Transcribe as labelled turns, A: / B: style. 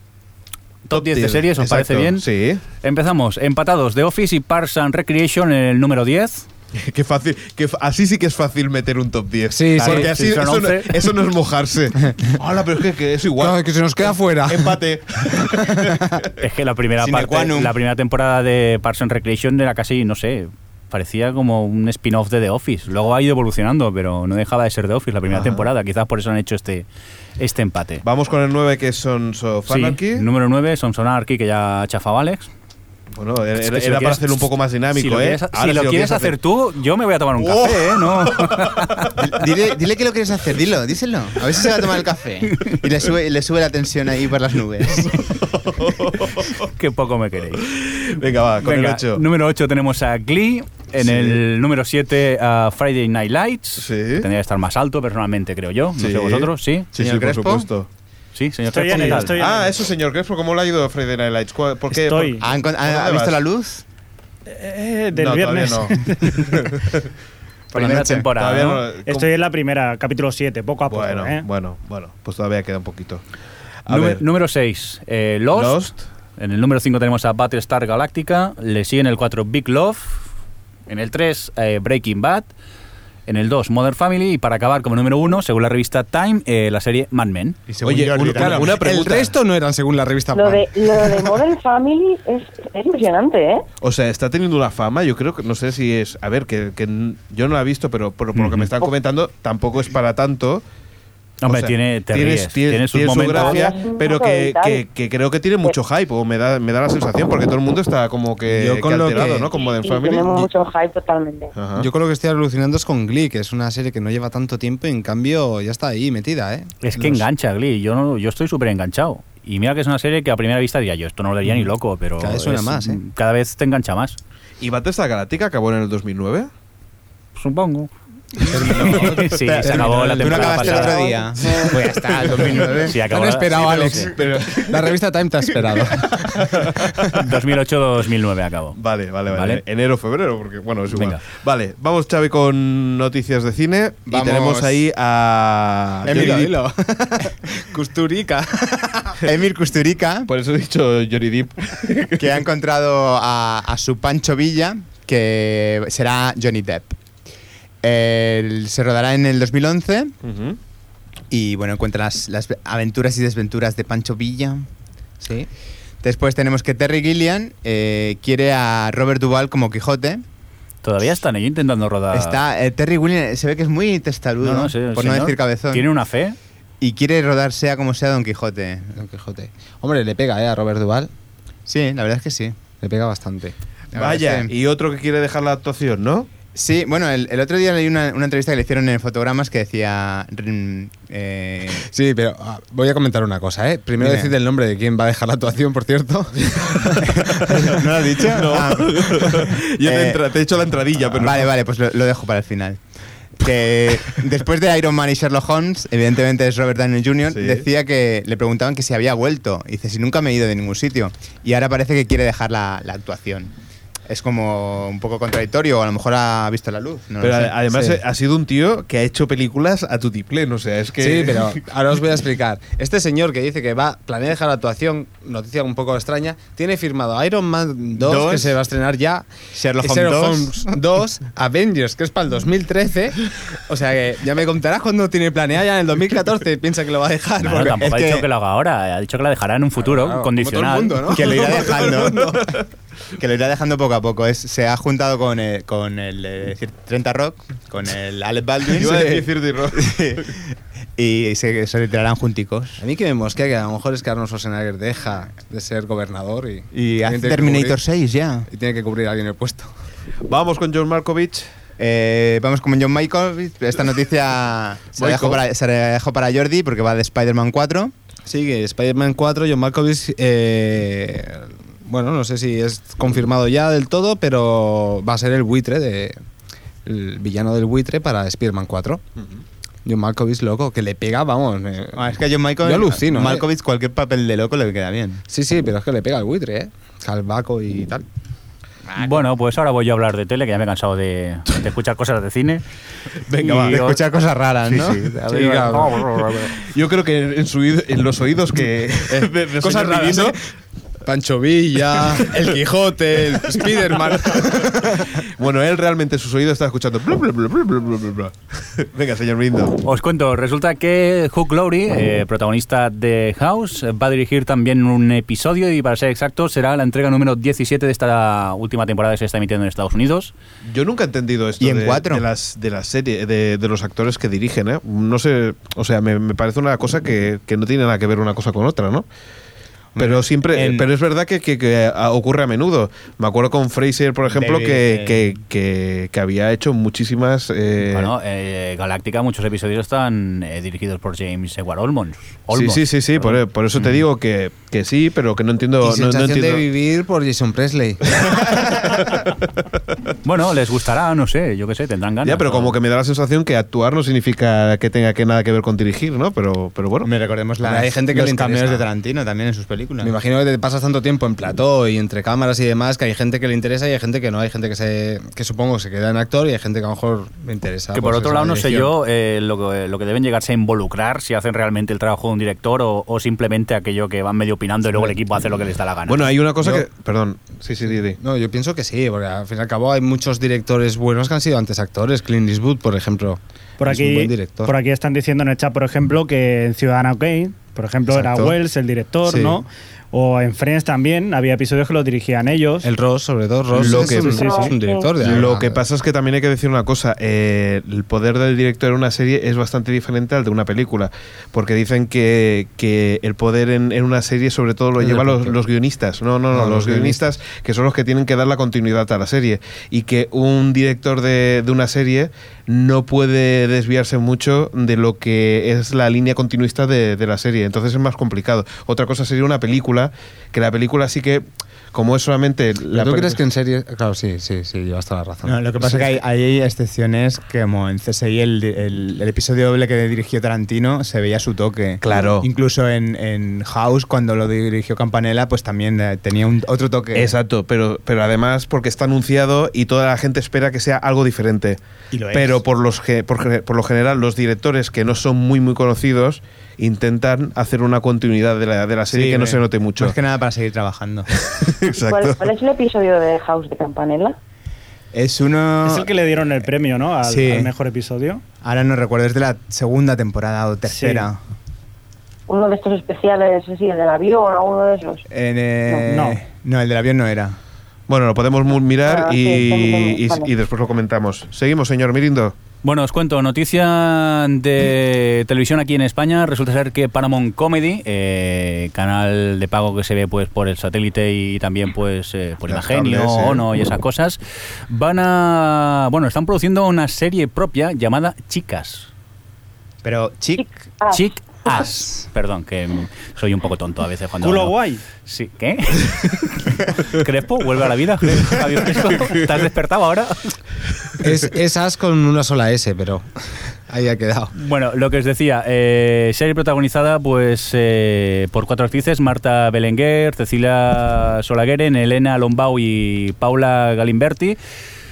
A: Top 10 de
B: 10,
A: series, ¿os
B: exacto,
A: parece bien?
B: Sí.
A: Empezamos, empatados, The Office y Parks and Recreation en el número 10.
B: Qué fácil, que fa- así sí que es fácil meter un top 10.
C: Sí, sí,
B: Porque
A: sí,
B: así
A: sí, son
B: eso, no,
A: 11.
B: eso no es mojarse. Ah, Hola, pero es que, que es igual.
C: Claro, que se nos queda fuera.
B: Empate.
A: Es que la primera
D: Sine qua
A: parte,
D: non.
A: la primera temporada de Parks and Recreation era casi, no sé, parecía como un spin-off de The Office. Luego ha ido evolucionando, pero no dejaba de ser The Office la primera
B: Ajá.
A: temporada. Quizás por eso han hecho este, este empate.
B: Vamos con el 9 que es Sons of
A: Sí,
B: Anarchy.
A: número 9, Samson Anarchy, que ya chafaba Alex.
B: Bueno, era,
A: Es que si
B: era
A: lo
B: para
A: quieres-
B: hacerlo un poco más dinámico,
A: si lo
B: ¿eh?
A: quieres,
B: Ahora,
A: si lo quieres hacer, tú, yo me voy a tomar un
B: ¡Oh!
A: café, ¿eh? No.
D: Dile, dile que lo quieres hacer, dilo, díselo. A ver si se va a tomar el café. Y le sube, y le sube la tensión ahí por las nubes.
A: Qué poco me queréis.
B: Venga, va, con
A: Venga,
B: el 8.
A: Número 8 tenemos a Glee. En
B: Sí.
A: el número 7 a Friday Night Lights.
B: Sí.
A: que Tendría que estar más alto, personalmente, creo yo. No
B: Sí.
A: sé vosotros, ¿sí?
B: Sí, sí,
D: Señor
B: por
D: Crespo.
B: supuesto.
A: Sí, señor
E: Estoy
A: Crespo,
E: en
A: ¿qué
E: ello,
A: tal?
E: estoy en
B: Ah,
E: ello.
B: eso, señor Crespo, ¿cómo le ha ido Friday Night Lights? ¿Cuál- ¿Por qué?
E: Estoy.
B: Por-
D: ¿Ha, encon- ha-
B: ¿Dónde
D: ha visto
B: vas?
D: la luz?
E: Eh, del
B: No, todavía
E: viernes.
D: Por la
A: Primera
D: noche.
A: temporada.
B: Todavía
A: ¿no?
B: no-
E: Estoy en la primera, capítulo 7, poco a poco.
B: Bueno,
E: ¿eh?
B: bueno, bueno, pues todavía queda un poquito. A
A: Número-
B: ver,
A: Número 6, eh, Lost.
B: Lost.
A: En el número 5 tenemos a Battlestar Galactica. Le siguen el 4, Big Love. En el 3, Breaking Bad. En el 2, Modern Family. Y para acabar, como número 1, según la revista Time, eh, la serie Mad Men.
B: Oye, un- claro, una pregunta.
C: El resto no eran según la revista
F: Lo
C: Pan.
F: de, lo de Modern Family es, es impresionante, ¿eh?
B: O sea, está teniendo una fama, yo creo que, no sé si es, a ver, que, que n- yo no la he visto, pero por, por lo que me están comentando, tampoco es para tanto. O
A: Hombre,
B: sea,
A: tiene, te
B: tiene-
A: ríes,
B: tiene-
A: tiene sus
B: tiene su
A: momentos.
B: gracia,
F: Gracias.
B: pero que, que- que creo que tiene mucho
F: Pues
B: hype, o me da, me da la sensación, porque todo el mundo está como que,
C: Yo con
B: que
C: lo
B: alterado,
C: que-
B: ¿no? Con Modern
F: Y
B: Family. Ah,
F: tenemos mucho hype totalmente.
B: Ajá.
C: Yo con lo que estoy alucinando es con Glee, que es una serie que no lleva tanto tiempo y en cambio ya está ahí metida, ¿eh?
A: Es que
C: Los-
A: engancha, Glee. Yo, no, yo estoy súper enganchado. Y mira que es una serie que a primera vista diría yo, esto no lo
B: Mm.
A: leía ni loco, pero.
C: Cada vez suena
A: es-
C: más, ¿eh?
A: Cada vez te engancha más,
B: ¿Y Battlestar Galáctica acabó en el 2009?
A: supongo. sí,
D: Espera,
A: se
D: termina, tú no
A: acabó la temporada
D: acabaste el
A: pasada.
D: otro día. Pues ya está, el 2009.
A: Sí,
C: Te
A: acabó
C: han
A: la-
C: esperado,
A: sí,
C: Alex. La revista Time te ha esperado.
A: 2008-2009 acabó.
B: Vale, vale, vale.
A: Vale.
B: Enero, febrero, porque bueno, es igual.
A: Venga.
B: Vale, vamos Xavi con noticias de cine.
C: Vamos.
B: Y tenemos ahí a...
A: Ah,
D: Emilio,
B: Johnny Depp.
D: dilo.
C: Custurica.
D: Emir Kusturica,
B: Por eso he dicho Johnny Depp.
A: Pues,
D: que ha encontrado a, a su Pancho Villa, que será Johnny Depp. El- se rodará en el 2011
B: Ujú.
D: y bueno, encuentra las, las aventuras y desventuras de Pancho Villa.
C: Sí.
D: Después tenemos que Terry Gillian eh, quiere a Robert Duvall como Quijote.
A: Todavía están ellos intentando rodar.
D: Está eh, Terry Gillian, se ve que es muy testarudo,
A: Ah. No, no, sí, el
D: por no
A: señor
D: decir cabezón.
A: Tiene una fe.
D: Y quiere rodar sea como sea Don Quijote.
C: Don Quijote. Hombre, le pega, ¿eh? A Robert Duval.
D: Sí, la verdad es que sí.
C: Le pega bastante.
D: La
B: Vaya,
D: verdad es que-
B: y otro que quiere dejar la actuación, ¿no?
D: Sí, bueno, el, el otro día leí una, una entrevista que le hicieron en Fotogramas que decía... mm, eh,
C: Sí, pero ah, voy a comentar una cosa, ¿eh? Primero
D: Dime.
C: decid el nombre de quién va a dejar la actuación, por cierto.
D: ¿No lo has dicho?
B: No.
D: Ah.
B: Yo te,
D: Eh,
B: entra- te he hecho la entradilla, pero...
D: Vale, vale, pues lo, lo dejo para el final. Que después de Iron Man y Sherlock Holmes, evidentemente es Robert Downey Jr.,
B: Sí.
D: decía que le preguntaban que si había vuelto. Y dice, si nunca me he ido de ningún sitio. Y ahora parece que quiere dejar la, la actuación. Es como un poco contradictorio, o a lo mejor ha visto la luz. no lo
B: Pero
D: sé.
B: a- además
C: Sí.
B: eh, ha sido un tío que ha hecho películas a tu tiplén, o sea, es que...
C: Sí, pero ahora os voy a explicar. Este señor que dice que va planea dejar la actuación, noticia un poco extraña, tiene firmado Iron Man 2,
D: Dos.
C: que se va a estrenar ya,
D: Sherlock Holmes
C: Sherlock
D: 2.
C: Holmes 2, Avengers, que es para el 2013. O sea que ya me contarás cuando tiene planeado ya en el 2014, piensa que lo va a dejar.
A: Claro,
C: porque-
A: tampoco ha
D: es
A: dicho
D: que-
A: que lo haga ahora. Ha dicho que la dejará en un futuro
C: Claro, como todo el
A: condicional.
C: mundo, ¿no?
D: que lo irá dejando. que lo irá dejando poco a poco. Es- se ha juntado con, eh, con el eh, 30 Rock, con el Alec Baldwin.
B: Iba a
D: Sí.
B: decir de Rock.
D: y se, se retirarán junticos.
C: A mí que me mosquea que a lo mejor es que Arnold Schwarzenegger deja de ser gobernador y,
D: Y hace
C: tiene que
D: Terminator
C: cubrir-
D: 6 ya.
C: y tiene que cubrir a alguien el puesto.
B: Vamos con John Markovich.
D: Eh, vamos con John Michael. Esta noticia se la, dejo
B: Michael.
D: para, se la dejo para Jordi porque va de Spider-Man 4.
C: Sigue Spider-Man 4, John Malkovich. eh, bueno, no sé si es confirmado ya del todo, pero va a ser el buitre de. El villano del buitre para Spider-Man 4. John Malkovich, loco, que le pega, vamos. eh.
D: Ah, es que a John Michael.
C: Yo alucino, eh.
D: Malkovich, cualquier papel de loco le queda bien.
C: Sí, sí, pero es que le pega al buitre, ¿eh? Calvaco y tal.
A: Bueno, pues ahora voy yo a hablar de tele, que ya me he cansado de, de escuchar cosas de cine.
B: Venga,
A: Y
B: va.
A: os-
D: Escuchar cosas raras, ¿no?
C: A ver, claro.
B: Yo creo que en, su oído- en los oídos que... de- Eh, de
C: Cosas
B: señor
C: raras,
B: Vivino,
C: ¿eh? Pancho Villa, el Quijote, el Spider-Man.
B: Bueno, él realmente en sus oídos está escuchando... blu, blu, blu, blu, blu, blu, blu. Venga, señor Brindo.
A: Os cuento, resulta que Hugh Laurie, eh, protagonista de House, va a dirigir también un episodio y para ser exacto será la entrega número 17 de esta última temporada que se está emitiendo en Estados Unidos.
B: Yo nunca he entendido esto
D: Y en
B: de,
D: cuatro.
B: de las de la serie, de, de los actores que dirigen, ¿eh? No sé, o sea, me, me parece una cosa que, que no tiene nada que ver una cosa con otra, ¿no? Pero siempre,
D: en-
B: pero es verdad que, que- que, ah, ocurre a menudo. Me acuerdo con Fraser, por ejemplo,
D: David,
B: que,
D: eh,
B: que, que- que había hecho muchísimas. eh,
A: Bueno, eh, Galáctica, muchos episodios están eh, dirigidos por James Edward Olmos.
B: sí,
A: Olmos.
B: sí, sí, sí, por, por eso te digo que, que sí, pero que no entiendo.
C: y
B: no- no,
C: sensación de
B: entiendo.
C: vivir por Jason Presley.
A: Bueno, les gustará, no sé, yo qué sé, tendrán ganas.
B: Ya, pero
A: ¿no?
B: como que me da la sensación que actuar no significa que tenga que nada que ver con dirigir, ¿no? Pero, pero bueno.
D: Me recordemos las,
C: Hombre, hay gente que
D: los
C: le interesa.
D: cameos de Tarantino también en sus películas.
C: Me imagino que te pasas tanto tiempo en plató y entre cámaras y demás que hay gente que le interesa y hay gente que no. Hay gente que se que supongo se queda en actor y hay gente que a lo mejor me interesa.
A: Que por
C: pues,
A: otro
C: esa
A: lado, no sé
C: dirección.
A: yo eh, lo, que, lo que deben llegarse a involucrar, si hacen realmente el trabajo de un director o, o simplemente aquello que van medio opinando y luego el equipo hace lo que les da la gana.
B: Bueno, hay una cosa
C: Yo-
B: que. Perdón. Sí, sí, di, di.
C: No, yo pienso que sí, porque al fin y al cabo hay muchos directores buenos que han sido antes actores. Clint Eastwood, por ejemplo.
E: Por
C: es un
E: aquí,
C: buen director.
E: por aquí están diciendo en el chat, por ejemplo, que en Ciudadana Kane, Por ejemplo, era
D: Exacto.
E: Wells, el director,
D: Sí.
E: ¿no? O en Friends también había episodios que los dirigían ellos.
C: El Ross, sobre todo, Ross
B: Lo
C: es,
B: que-
C: un,
E: sí, sí.
C: es un director de
B: Lo que pasa es que también hay que decir una cosa, eh, el poder del director en una serie es bastante diferente al de una película, porque dicen que, que el poder en, en una serie sobre todo lo
C: El
B: llevan los,
C: director.
B: los guionistas, no, no, no,
C: No,
B: los,
C: Ah, los
B: guionistas, que son los que tienen que dar la continuidad a la serie, y que un director de, de una serie no puede desviarse mucho de lo que es la línea continuista de, de la serie, entonces es más complicado. Otra cosa sería una película, que la película sí que... Como es solamente la
C: ¿Pero ¿Tú
B: peli-
C: crees que en serie...? Claro, sí, sí, sí, llevas toda la razón.
D: No, lo que pasa Pues es que hay, hay excepciones, que como en CSI el, el- el episodio doble que dirigió Tarantino se veía su toque.
B: Claro.
D: Incluso en, en House, cuando lo dirigió Campanella, pues también eh, tenía un, otro toque.
B: Exacto, pero, pero además porque está anunciado y toda la gente espera que sea algo diferente.
E: Y lo es.
B: Pero por, los, ge- por, ge- por lo general los directores que no son muy muy conocidos intentan hacer una continuidad de la, de la serie
D: Sí,
B: que no
D: eh,
B: se note mucho.
D: Más que nada para seguir trabajando.
F: ¿Cuál, cuál es el episodio de House de Campanella?
D: es uno...
E: Es el que le dieron el premio, ¿no? Al,
D: Sí.
E: al mejor episodio.
D: Ahora no recuerdo, es de la segunda temporada o tercera.
F: Uno de estos especiales, así, el del avión o uno de esos.
D: En, eh,
E: No, no.
D: no, el del avión no era.
B: Bueno, lo podemos mu- mirar
F: Ah,
B: y,
F: sí,
B: y-
F: vale.
B: y después lo comentamos. Seguimos, señor Mirindo.
A: Bueno, os cuento, noticia de televisión aquí en España. Resulta ser que Paramount Comedy, eh, canal de pago que se ve pues por el satélite y también pues eh, por
B: Las
A: Imagenio,
B: cables, eh.
A: Ono y esas cosas, van a... Bueno, están produciendo una serie propia llamada Chicas.
D: Pero Chic,
F: Ah,
A: Chic As. Perdón, que mm, soy un poco tonto a veces cuando...
E: Culo
A: hablo.
E: guay.
A: Sí, ¿qué? ¿Crespo? ¿Vuelve a la vida? Javier Crespo, ¿Te has despertado ahora?
C: Es, es As con una sola S, pero ahí ha quedado.
A: Bueno, lo que os decía, eh, serie protagonizada pues eh, por cuatro actrices, Marta Belenguer, Cecilia Solagueren, Elena Lombau y Paula Galimberti.